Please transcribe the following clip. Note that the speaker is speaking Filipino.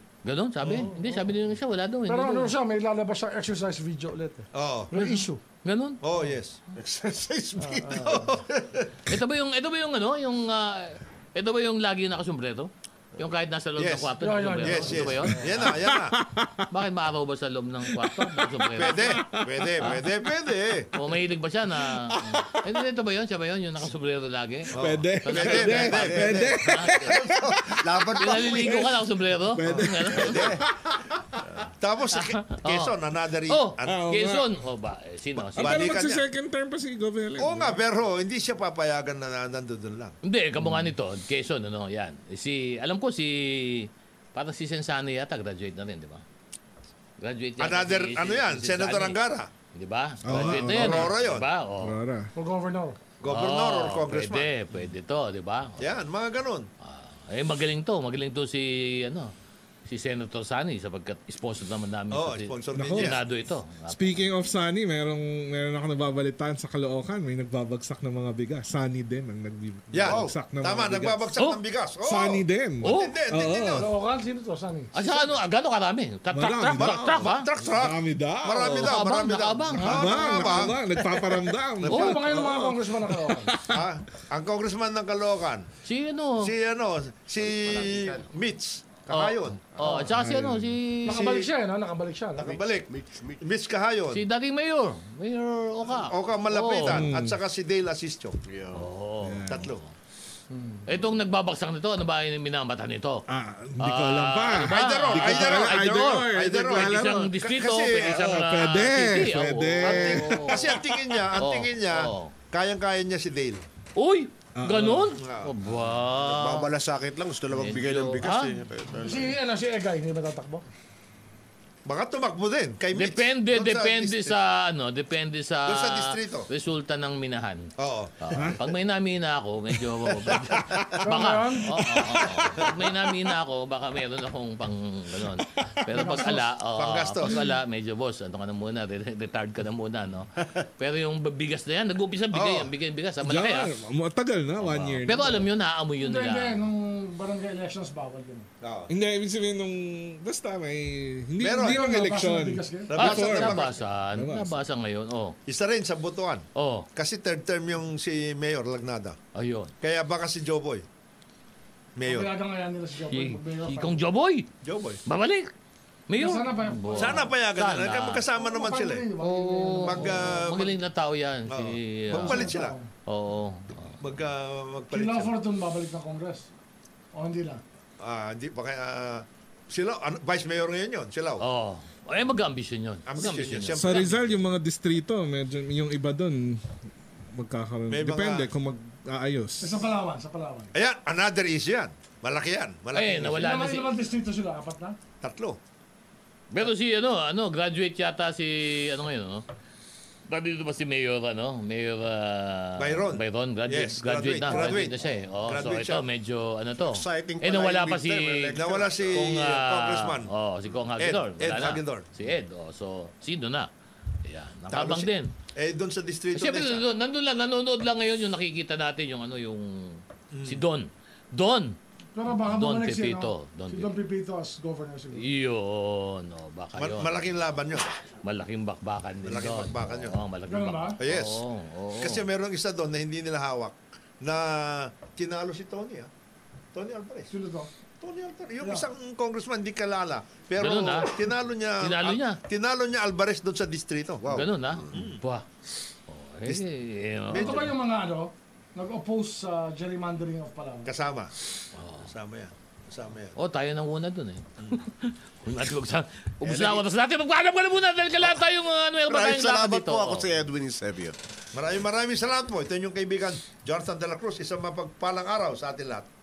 Ganon, sabi? Hindi, sabi nila siya, wala daw. eh. Pero Hindi ano daw. siya, may lalabas siyang exercise video ulit. Eh. Oo. May issue. Ganon. Oh, yes. Exercise video. Ito ba yung, ito ba yung ano, yung... ah, ito ba yung lagi nakasumbreto? Yung kahit nasa loob Yes. ng kwarto, Yeah, yeah, nakasumbreto? Yes, yes. Ito ba yun? Yan na, yan na. Bakit maaraw ba sa loob ng kwarto? Nakasumbreto? Pwede, pwede, pwede, pwede. O mahilig ba siya na... Eh, hindi, ito ba yun? Siya ba yun? Yung nakasombrero lagi? Oh. Pwede. Pwede, pwede, pwede. Dapat Yung pa. naliligo ka nakasombrero? Pwede. Tapos sa Ke- Quezon, another oh, Ah, an- oo Quezon. O ba? eh, Sino? Ah, Sino? pero Balikan magsa niya. second term pa si Govelen. Oo nga, pero hindi siya papayagan na na- nandoon lang. Hindi, kamo nga nito. Quezon, ano, yan. Eh, Si, alam ko si... Parang si Sensano yata, graduate na rin, di ba? Graduate yata Another, si- si- ano yan, si Sensani. Senator Angara, Di ba? Graduate na yan. Aurora yun. Di ba? O. Rara. For governor. governor or Oh, congressman. Pwede, pwede to, di ba? Yan, mga ganun. Eh, magaling to. Magaling to si, ano, si Senator Sani sapagkat sponsor naman namin. sa- Oo, Oh, sponsor sa din yan. Senado ito. Speaking of Sunny, merong meron ako nababalitaan sa Caloocan, may nagbabagsak ng mga bigas. Sunny din ang Yan. Oh, nagbabagsak ng Tama, mga bigas. nagbabagsak Oh. ng bigas. Oo. Sunny din. Oh, Hindi, hindi, hindi. Oo. yun. Kaloocan, sino to? Saan eh? ah, sa ano, ah, gano'ng karami? Tra- Truck, Marami, truck, truck, marami. truck, ha? Truck, truck. Marami daw. Marami daw, Nakaabang, marami daw. nakaabang. Ah, Abang, nakaabang. nakabang, nagpaparamdam. Oh, eh. ano ba ngayon ng mga congressman ng Kaloocan? Ah, Ang congressman ng Caloocan, Si ano? si ano, si Mitch Kakayon. Oh, at saka si ano, si... Nakabalik siya, eh, no? Nakabalik siya. no? Nakabalik. Mitch, Mitch. Mitch Kahayon. Si dating mayor, Mayor Oka. Oka Malapitan. At saka si Dale Asistio. Oh. Tatlo. Itong nagbabaksak nito, ano ba yung minamata nito? Ah, hindi ko alam pa. Ah, iba. Either or, Hindi ko either or, alam. either or, Either either or. or, hindi ko alam. Isang distrito, Kasi, pwede isang ah, ah, pwede, city. ah, pwede. oo. Kasi ang tingin niya, ang Oh, tingin niya, oh. kayang-kaya niya si Dale. Uy, ganun? Ah. Aba. Babalasakit lang. Gusto lang magbigay ng bigas. Ah. eh. Pero- Si, ano, si Egay, hindi ba tatakbo? Baka tumakbo din kay Mitch. Depende, Doon depende district. sa, ano, depende sa, Doon sa distrito. resulta ng minahan. Oo. Ah, pag may namina ako, medyo baka. Meron? Oo, oo, oo. Pag may namina ako, baka meron akong pang ganun. Pero pag ala, oo, Panggastos. pag ala, medyo boss, ano ka na muna, re- retired ka na muna, no? Pero yung bigas na yan, nag-umpisa bigay, Oo. ang bigay, bigas, ah, malaki ah. Diyan, matagal na, one year na. Pero alam yun, naamoy yun Hindi, hindi. nila. Nung barangay elections, bawal yun. Oo. Hindi, ibig sabihin nung, basta may, hindi, Meron. hindi lang Nabasa eleksyon. ng bigas ngayon. Ah, Nabasa so, na ba? nabasa. Nabasa ngayon, oh. Isa rin sa butuan. Oh, Kasi third term yung si Mayor Lagnada. ayun. Kaya baka si Joboy. Mayor. Pinagawa nga yan nila si Jopo. Si, si Kong Joboy, Joboy. babalik. Mayor. Sana ba? Bo- Sana payagan na. Sana. Kaya magkasama naman sila. eh. Oo. Mag, ah, mag, Oh, Magaling na tao yan. Si, oo. ah, magpalit sila. Oo. Mag, ah, magpalit Kailangan sila. fortune babalik ng Congress. O hindi lang. Ah, hindi pa kaya... ah, sila, ano, Vice Mayor ngayon yun. Sila. oh. Oo. Ay, mag-ambisyon yun. Ambisyon Mag-ambisyon yun. yun. Siyempre. Sa Rizal, yung mga distrito, medyo, yung iba doon, magkakaroon. May mga- Depende kung mag-aayos. Eh, Sa Palawan, sa Palawan. Oh. Ayan, another issue yan. Malaki yan. Malaki Eh, yan. nawala na Ilang, si... ilang distrito sila? Apat na? Tatlo. Pero si, ano, ano, graduate yata si, ano ngayon, ano? Nandito ba si Mayor, ano? Mayor... ah, Byron. Byron, graduate, Yes, graduate, graduate, na. Graduate. graduate. na siya eh. Oo, Graduate so ito, siya. medyo, ano to. Exciting eh, pala nawala yung pa si... midterm election. eh. Nawala si ah, Congressman. Oh, si Kong Hagidor. Ed wala na. Hagidor. Si Ed. Oh, so, sino na? Ayan, Talo nakabang si- din. Eh, doon sa distrito Siyempre, na nandun, nandun lang, nanonood lang ngayon yung nakikita natin, yung ano, yung... Mm. Si Don. Don! Pero baka Don bumalik siya, Pepito, no? Don si Don Pepito as governor siguro. Yun. Oh, baka Ma- yun. malaking laban yun. malaking bakbakan din Malaking doon. bakbakan yun. Oo, malaking Ganun ba? bakbakan. Oh, yes. Oo, oo. Kasi merong isa doon na hindi nila hawak na tinalo si Tony ah. Tony Alvarez. Sino to? Tony Alvarez. Yung Yeah. isang congressman hindi kalala. Pero Ganun, ah. tinalo niya. Tinalo niya. tinalo niya Alvarez doon sa distrito. Wow. Ganun, ha? Mm. Buwa. Oh, eh, eh, oh. Ito ba yung mga ano, nag-oppose sa gerrymandering of Palawan? Kasama. Kasama yan. Kasama yan. Oh, tayo nang una dun eh. Huwag natin magsa- Ubusin na ako. Tapos natin magpaalam ka na muna dahil ka Oh. lahat tayong uh, ano, meron pa Maraming tayong lakad salamat dito. po ako Oh. sa Edwin Eusebio. Maraming maraming salamat po. Ito yung kaibigan, Jonathan De La Cruz. Isang mapagpalang araw sa atin lahat.